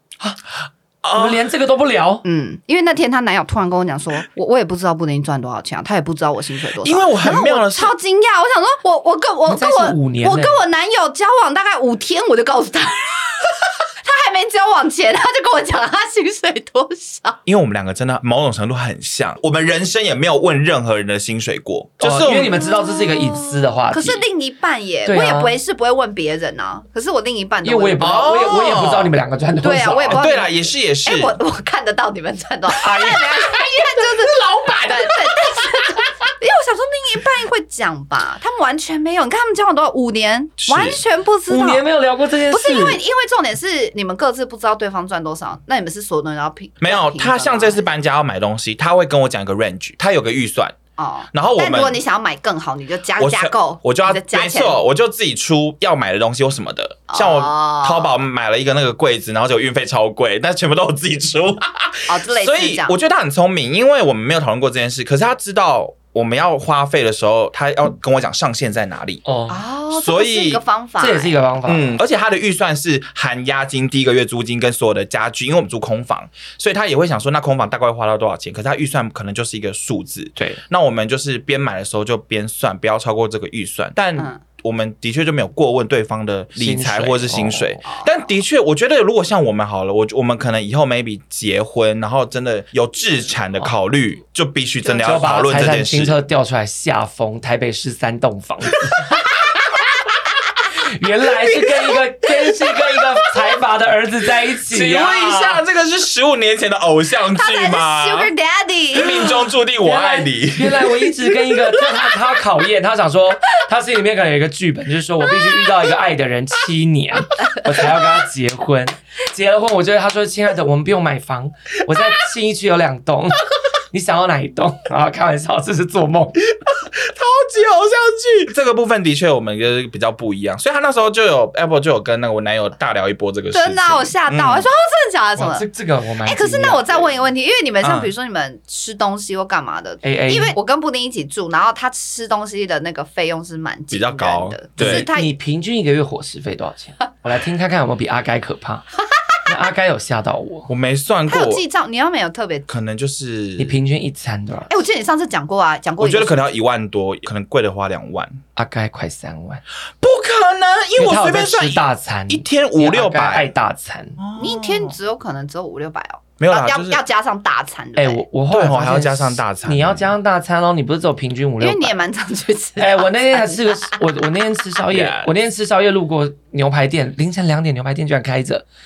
你啊们连这个都不聊，嗯，因为那天她男友突然跟我讲说，我我也不知道布丁赚多少钱、啊，他也不知道我薪水多少，因为我很妙的是然后我超惊讶，我想说我我跟我你们在跟一起我五年我嘞跟我男友交往大概五天，我就告诉他。 他还没交往前，他就跟我讲他薪水多少，因为我们两个真的某种程度很像，我们人生也没有问任何人的薪水过，就是哦我因为你们知道这是一个隐私的话题。可是另一半耶，对啊我也不会是不会问别人啊。可是我另一半都因为我也不知道，我也我也不知道你们两个赚多少。哦对啊我也不知道哦对啦，也是也是哎、，我我 看得到你们赚多少，哎呀，因为就是老板，对对，但是因为我想想说另一半会讲吧，他们完全没有。你看他们交往多少五年，是完全不知道。五年没有聊过这件事，不是因为，因为重点是你们各自不知道对方赚多少，那你们是所有东西都要平。没有，平分吗他像这次搬家要买东西，他会跟我讲一个 range，他有个预算，哦，然后我但如果们你想要买更好，你就加我加想购，我就要你再加没钱。错，我就自己出要买的东西或什么的。哦像我淘宝买了一个那个柜子，然后就运费超贵，但全部都我自己出，哦，就类似所这以样我。觉得他很聪明，因为我们没有讨论过这件事，可是他知道我们要花费的时候，他要跟我讲上限在哪里。哦，哦，这所个是以一个方法，这也是一个方法。嗯，而且他的预算是含押金、第一个月租金跟所有的家具，因为我们住空房，所以他也会想说，那空房大概会花到多少钱？可是他预算可能就是一个数字，对，那我们就是边买的时候就边算，不要超过这个预算。嗯但我们的确就没有过问对方的理财薪水或者是薪水。哦但的确，我觉得如果像我们好了，我我们可能以后 maybe 结婚，然后真的有置产的考虑，哦就必须真的要就讨把论财这产件清事。册调出来，下封台北市三栋房子。 原来 是跟一个跟是跟一个财阀的儿子在一请起、啊问呀。一下，这个是十五年前的偶像欸他才剧是吗？Sugar Daddy。命中注定我爱你。原来。原来我一直跟一个他他他考验，他想说他心里面可能有一个剧本，就是说我必须遇到一个爱的人七年，我才要跟他结婚。结了婚，我就他说亲爱的，我们不用买房，我在信义区有两栋。你想要哪一栋？啊，开玩笑，这是做梦。超级偶像剧。这个部分的确我们就是比较不一样，所以他那时候就有 Apple 就有跟那个我男友大聊一波这个事情。真的啊，我吓到，我嗯说哦真的假的？什哇么这？这个我蛮惊讶的……哎、可是那我再问一个问题，因为你们嗯像比如说你们吃东西或干嘛的， AA 因为我跟布丁一起住，然后他吃东西的那个费用是蛮惊人比较高的，对就是他你平均一个月伙食费多 少钱？我来听看看有没有比阿该可怕。那阿该有吓到我，我没算他过有，记账，你要没有特别？可能就是你平均一餐多少哎、？我记得你上次讲过啊，讲过我一觉个得可能要一万多，可能贵的话两万，阿该快三万，不可能，因为因为我他随有便在算吃大餐，一天五六因为阿该爱百，哦大餐。你一天只有可能只有五六百哦，没有啦要要就是要加上大餐，哎、对不对我我后来对哦发现还要加上大餐你要加上大餐哦，你不是只有平均五六百？因为你也蛮常去吃。哎、我那天 还吃个，我我那天吃宵夜 Yeah 我那天吃宵夜路过牛排店，凌晨两点牛排店居然开着，